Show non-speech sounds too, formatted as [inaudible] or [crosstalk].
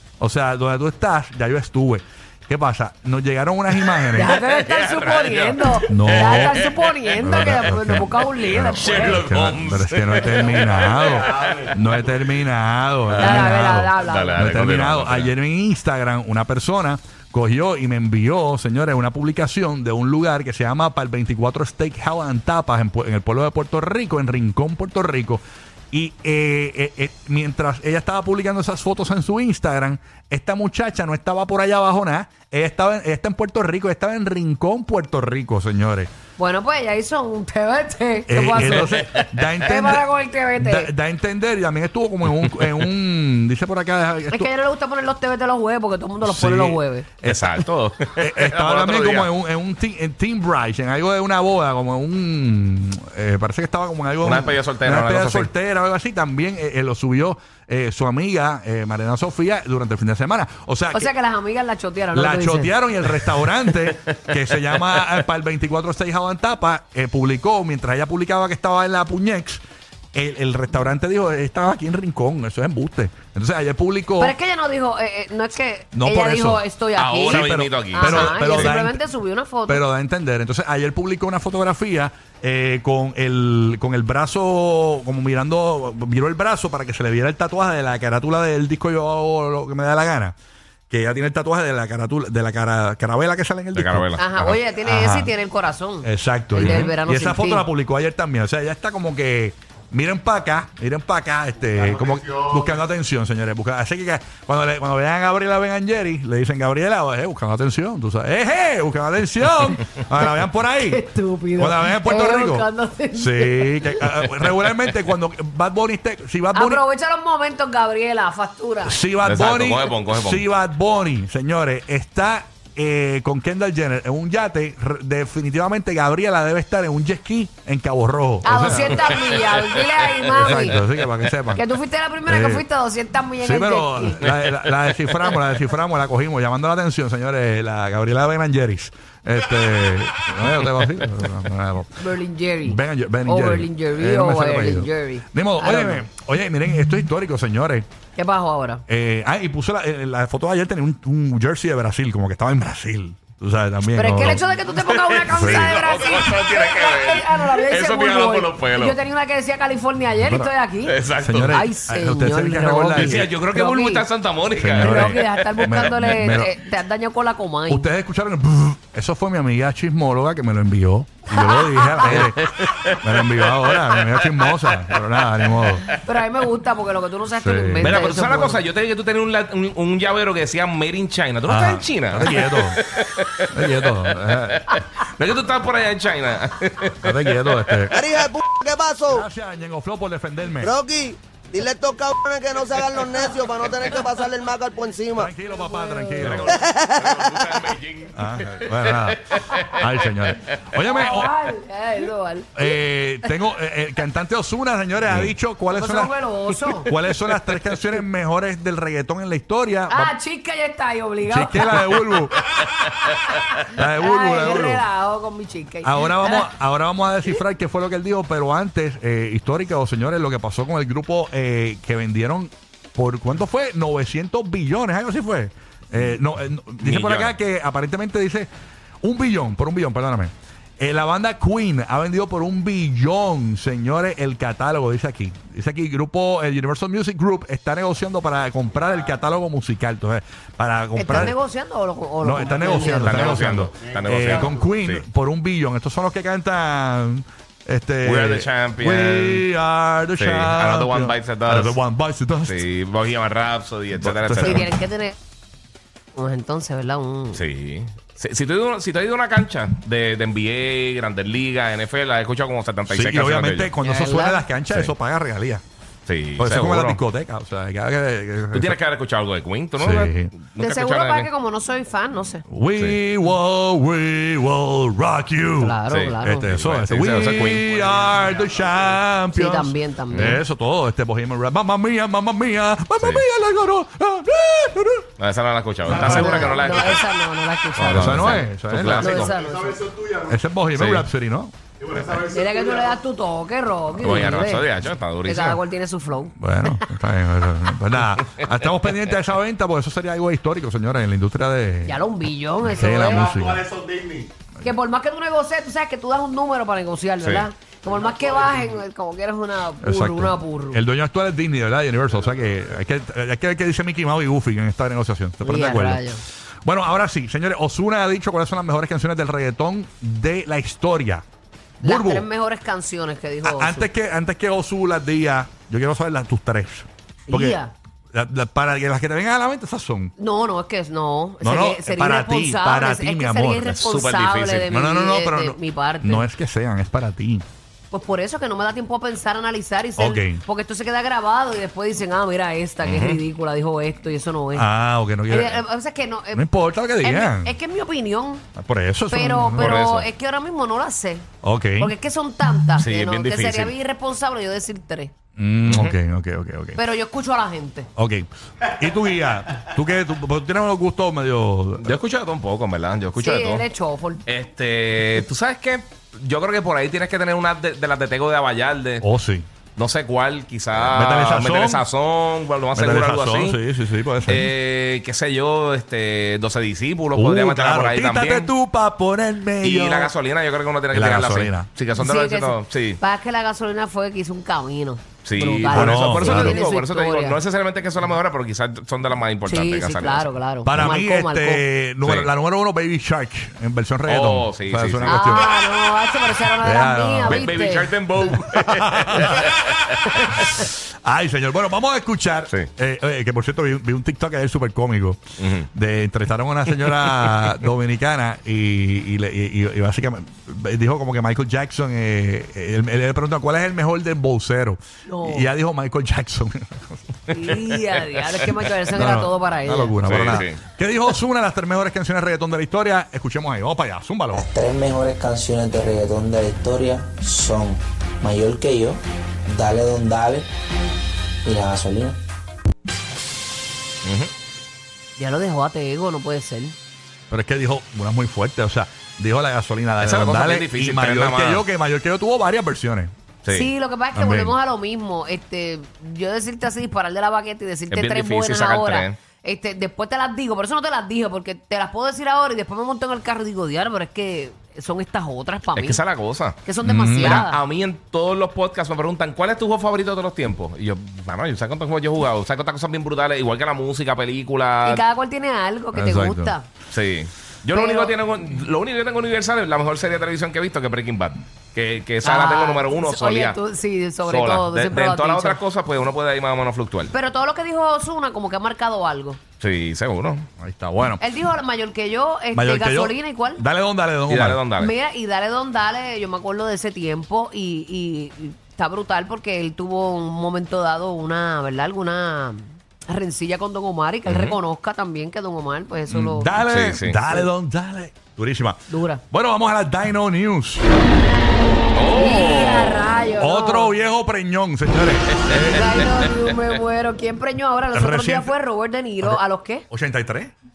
o sea, donde tú estás, ya yo estuve. ¿Qué pasa? Nos llegaron unas imágenes. [laughs] [laughs] Ya debe [laughs] estar suponiendo. No. Ya debe estar suponiendo que Pero, pues, nos busca un líder. pero, pues. Sherlock pero, Holmes. Pero es que no he terminado. No he terminado. no he Dale, dale, terminado. dale, dale. Dale, No he terminado. continúa, continúa. Ayer en Instagram una persona cogió y me envió, señores, una publicación de un lugar que se llama Pal 24 Steakhouse and Tapas en, Pu- en el pueblo de Puerto Rico, en Rincón, Puerto Rico. Y eh, eh, eh, mientras ella estaba publicando esas fotos en su Instagram, esta muchacha no estaba por allá abajo nada. Ella, estaba en- ella está en Puerto Rico, ella estaba en Rincón, Puerto Rico, señores. Bueno, pues ya hizo un TBT. ¿Qué Eh, puedo hacer? [laughs] entonces, da a ¿Qué entender, pasa con el TBT? da, da a entender, y también estuvo como en un, en un- dice por acá, estu- Es que a ella no le gusta poner los TBT los jueves porque todo el mundo los pone Sí. Ah, los jueves. Exacto. [laughs] [laughs] eh, estaba Por otro también día. como en un, en un teen, en teen bride, en algo de una boda, como en un, eh, parece que estaba como en algo, Una despedida soltera, una una despedida cosa así. soltera o algo así, también eh, eh, lo subió eh, su amiga eh, Mariana Sofía durante el fin de semana, o sea, O que- sea que las amigas la chotearon. ¿no? La Tú dices. chotearon y el restaurante que se llama eh, para el 24 6 Tapa eh, publicó, mientras ella publicaba que estaba en la Puñex, el, el restaurante dijo, estaba aquí en Rincón, eso es embuste. Entonces ayer publicó... Pero es que ella no dijo, eh, eh, no es que No, ella por eso. dijo estoy aquí. Ahora Sí, pero- mismito aquí. Ajá. pero- Ajá, pero ella da a simplemente ent- subió una foto. Pero da a entender. Entonces, ayer publicó una fotografía eh, con, el, con el brazo, como mirando, miró el brazo para que se le viera el tatuaje de la carátula del disco Yo hago lo que me da la gana. Que ella tiene el tatuaje de la carátula, de la cara, carabela que sale en el De disco. carabela. Ajá, Ajá. oye, tiene Ajá. ese y tiene el corazón. Exacto. El y, del verano y esa sin foto ti. la publicó ayer también. O sea, ella está como que. Miren para acá, miren para acá, este, como buscando atención, señores. busca- así que cuando, le- cuando vean a Gabriela, vean a Jerry, le dicen Gabriela, eh, buscando atención, tú sabes, eh, eh, buscando [laughs] atención. Cuando la vean por ahí. Qué estúpido. Cuando la vean en Puerto Eh, Rico. buscando atención. Ah, Sí, que, ah, ah, regularmente cuando Bad Bunny, esté- si Bad Bunny, Aprovecha los momentos, Gabriela, factura. si Bad Exacto, Bunny, coge pon, coge pon. si Bad Bunny, señores, está eh, con Kendall Jenner en un yate, re- definitivamente Gabriela debe estar en un jet ski en Cabo Rojo. A O sea, [laughs] 200 millas, dile ahí, mami. Exacto, así que para que sepan. Que tú fuiste la primera Sí. que fuiste a 200 millas Sí, en el pero jet ski. la, la- la desciframos, la desciframos, la cogimos, llamando la atención, señores, la Gabriela Benangeris. Este, no, yo te vacilo, no, no, no. Berlin Jerry. Ben and Jer- Ben and o Jerry. Berlin Jerry Eh, no o me sale el Berlin apellido. Jerry. Ni modo, I don't óyeme, know. oye, miren, esto es histórico, señores. ¿Qué pasó ahora? Eh, ah, y puso la, eh, la foto de ayer, tenía un, un jersey de Brasil, como que estaba en Brasil. Tú sabes, también. Pero es ¿no? que el hecho de que tú te pongas una camisa Sí. de Brasil. No, eso no tiene que ver. [laughs] Ah, no, la mía dice Eso me Good jaló Boy. por los pelos. Yo tenía una que decía California ayer y Pero- estoy aquí. Exacto. Señores, Ay, eh, señor ustedes tienen que eh. recordar- Rocky. Decía, yo creo que Rocky. Bulbo está en Santa Mónica. Señores. Creo que deja de estar Me- buscándole. me- me- eh, te has dañado con la comay. Ustedes escucharon [laughs] el brrr? Eso fue mi amiga chismóloga que me lo envió. Y yo lo dije al aire. Me lo envió ahora, mi amiga chismosa. Pero nada, ni modo. Pero a mí me gusta porque lo que tú no sabes tú lo Sí. inventas. Mira, y pero eso ¿sabes es la cosa? bueno. Yo tenía que tú tener un, lat- un, un llavero que decía Made in China. ¿Tú no Ajá. estás [laughs] en China? Estate quieto. Estate quieto. Eh, No es que tú estás por allá en China. Estate quieto. Este. Arija de p ¿qué pasó? Gracias, Ñengo Flow, por defenderme. Rocky, dile a estos cabrones que no se hagan los necios para no tener que pasarle el macar por encima. Tranquilo, papá, tranquilo. Ah, bueno, nada. Ay, señores. Óyeme, o- Ay, es global. eh, tengo. eh, el cantante Osuna, señores, ha dicho cuáles No son seas las. veloso. ¿Cuáles son las tres canciones mejores del reggaetón en la historia? Ah, chica, ya está ahí obligado. Chiqui, la de Bulbu. [laughs] La de Bulbu, Ay, la de qué Bulbu. relajo con mi chica. Ahora vamos, ahora vamos a descifrar qué fue lo que él dijo, pero antes, eh, histórica o señores, lo que pasó con el grupo eh, que vendieron por cuánto fue 900 billones, algo así fue. Eh, no, eh, no, dice por Millones. acá que aparentemente dice un billón, por un billón, perdóname. Eh, la banda Queen ha vendido por un billón, señores, el catálogo, dice aquí. Dice aquí, grupo, el Universal Music Group está negociando para comprar el catálogo musical. Entonces, para comprar. ¿Están negociando o lo, o lo No, está compraron? negociando, está Está negociando. negociando, está negociando. Eh, con Queen Sí. por un billón. Estos son los que cantan. Este, We are the champion. We are the Sí, champion. Another one bites the dust. Another one bites the dust. Sí, Bohemian Rhapsody, etcétera, Entonces- Sí, etcétera. tienen que tener. Pues entonces, ¿verdad? Un... Sí. Si, si tú has ido- si tú has ido a una cancha de, de NBA, Grandes Ligas, NFL, has escuchado como 76 Sí, y canciones de obviamente ellos. cuando eso Ya, suena en ¿verdad? las canchas, Sí. eso paga regalías. Sí, Por eso es como en seguro. las discotecas. O sea, que- que- que- Tú tienes que haber escuchado algo de Queen, ¿tú no? Sí. ¿Nunca De has seguro escuchado para de- que como no soy fan, no sé. We will, we will rock you. Uh, Claro, Sí, claro. Este, eso, Sí, este, sí, we eso es Queen. are the champions. Sí, también, también. Eso todo, este Bohemian Rap. Mamma mía, mamma mía, mamma Sí. mía, la Ah, eh, goró. No, esa no la he escuchado. ¿Estás segura que no la he No, escuchado? esa no, no la he escuchado. Esa no esa- es, esa tu es la- No, clásico. esa no. esa no. Ese es Bohemian Sí. Rhapsody, ¿no? Mira que tú le das tu toque, Rocky. Bohemian dile. Rhapsody, hecho, está Que durísimo. cada cual tiene su flow. Bueno, está bien. pero- Pues nada, estamos pendientes de esa venta, porque eso sería algo histórico, señores, en la industria de, Ya lo un billón, eso de la es. música. Que por más que tú negocies, tú sabes que tú das un número para negociar, ¿verdad? Como por más que bajen, como quieras una burro, Exacto. una burro. El dueño actual es Disney, ¿verdad? Universal. O sea que hay que, hay que ver qué dice Mickey Mouse y Goofy en esta negociación. ¿Te pones Y de a acuerdo? rayos. Bueno, ahora sí, señores, Osuna ha dicho cuáles son las mejores canciones del reggaetón de la historia. Las Burbu, tres mejores canciones que dijo. a- Ozzy. antes que antes que Osu las diga, yo quiero saber las tus tres. Porque Diga. la- la- para que las que te vengan a la mente, esas son. No, no, es que es- no. No, sería, no, sería para ti, irresponsable. para es ti, que mi sería amor. Es irresponsable superdifícil. de, No, mi, no, no, no, de- pero de no, mi parte. no es que sean, es para ti. Pues por eso que no me da tiempo a pensar, analizar y ser, Ok. porque esto se queda grabado y después dicen, ah, mira esta, que es ridícula, dijo esto y eso no es. Ah, ok, no Eh, quiero. eh, o sea, es que no, eh, No importa lo que es mi- digan. Es, que es mi opinión, Ah, Por eso. eso pero, no- pero eso. es que ahora mismo no la sé. Ok. Porque es que son tantas Sí, que, es no- bien que sería difícil. bien irresponsable yo decir tres. Mm, ok, ok, ok, ok. Pero yo escucho a la gente. Ok. ¿Y tu guía? ¿Tú qué? ¿Tú, tú tienes unos gustos medio... Yo he escuchado de todo un poco, en verdad. Yo escucho sí, de todo. él es chofer. Este, tú sabes que yo creo que por ahí tienes que tener una de, de las de Tego de Avallarde. Oh, sí. no sé cuál, quizás Métele sazón. Métele sazón, bueno, lo más seguro Métele algo sazón, así. Sí, sí, sí, puede ser. Eh, qué sé yo, este, 12 discípulos, Uh, podría meterla claro, por ahí quítate también. tú para ponerme Y yo. la gasolina, yo creo que uno tiene Y que la tenerla gasolina. así. Sí, que son de Sí, los que éxitos, sí. Para que la gasolina fue que hizo un camino. Sí, Brutal. por, Ah, eso, no, por eso claro. te digo, Tiene su por eso te digo, historia. no necesariamente que son las mejores, pero quizás son de las más importantes Sí, que sí, han salido. claro, claro. Para mí, Marcó, este, número- Sí. la número uno, Baby Shark, en versión reggaeton. Oh, sí, sí, es una sí. cuestión. Ah, no, hacho, pero esa era una de Ya, las no. mías, Ba- Ba- Ah, ¿viste? Baby Shark Dembow. Ay, señor. Bueno, vamos a escuchar. Sí. eh, oye, que por cierto, vi, vi un TikTok ayer súper cómico. de, entrevistaron a una [laughs] señora dominicana y, y, le- y- y- y básicamente dijo como que Michael Jackson. eh, él, él le preguntó cuál es el mejor del bolsero. No. Y ella dijo Michael Jackson. [laughs] Y a diablo, es que Michael Jackson No, era no, todo para ella. Una locura, Sí, pero nada. sí. ¿Qué dijo Osuna las tres mejores canciones de reggaetón de la historia? Escuchemos ahí. Vamos para allá, zúmbalo. tres mejores canciones de reggaetón de la historia son Mayor que yo, Dale Don Dale y La Gasolina. Ya lo dejó a Tego, no puede ser. Pero es que dijo una muy fuerte. O sea, dijo la gasolina, dale, Esa es la Don cosa Dale, bien difícil, y tres mayor nada que más. yo, que mayor que yo tuvo varias versiones. [laughs] Sí. lo que pasa es que También. volvemos a lo mismo. Este, yo decirte así, disparar de la baqueta y decirte Es bien tres difícil buenas sacar ahora. tres. Este, después te las digo, por eso no te las dije, porque te las puedo decir ahora y después me monto en el carro y digo, diablo, pero es que son estas otras para es mí. que esa es la cosa. que son Mira, ah, demasiadas. a mí en todos los podcasts me preguntan cuál es tu juego favorito de todos los tiempos. Y yo, mano, yo sé cuántos juegos yo he jugado, sé cuántas cosas bien brutales, igual que la música, películas. y cada cual tiene algo que te Exacto. gusta. Sí. Yo lo Pero- único que tengo, lo único que tengo universal es la mejor serie de televisión que he visto, que es Breaking Bad. Que, que esa la Ah, tengo número uno oye, solía. tú- sí, sobre Sola. todo, De, siempre de lo has todas las dicho. otras cosas, pues uno puede ahí más o menos fluctuar. Pero todo lo que dijo Osuna como que ha marcado algo. Sí, seguro. Ahí está, bueno. Él dijo la mayor que yo, este, Mayor que yo. gasolina y cuál. Dale, don, dale, don. Y dale, Omar. don, dale. Mira, y dale don dale, yo me acuerdo de ese tiempo y, y- y está brutal porque él tuvo un momento dado una, ¿verdad? Alguna rencilla con Don Omar y que él reconozca también que Don Omar, pues eso lo... Dale, Sí, sí. dale, don, dale. Durísima. Dura. Bueno, vamos a las Dino News. ¡Mira, rayos, no! Otro viejo preñón, señores. Ay, no, yo me muero. ¿Quién preñó ahora? Los otros días Reciente. fue Robert De Niro. ¿A los qué? 83.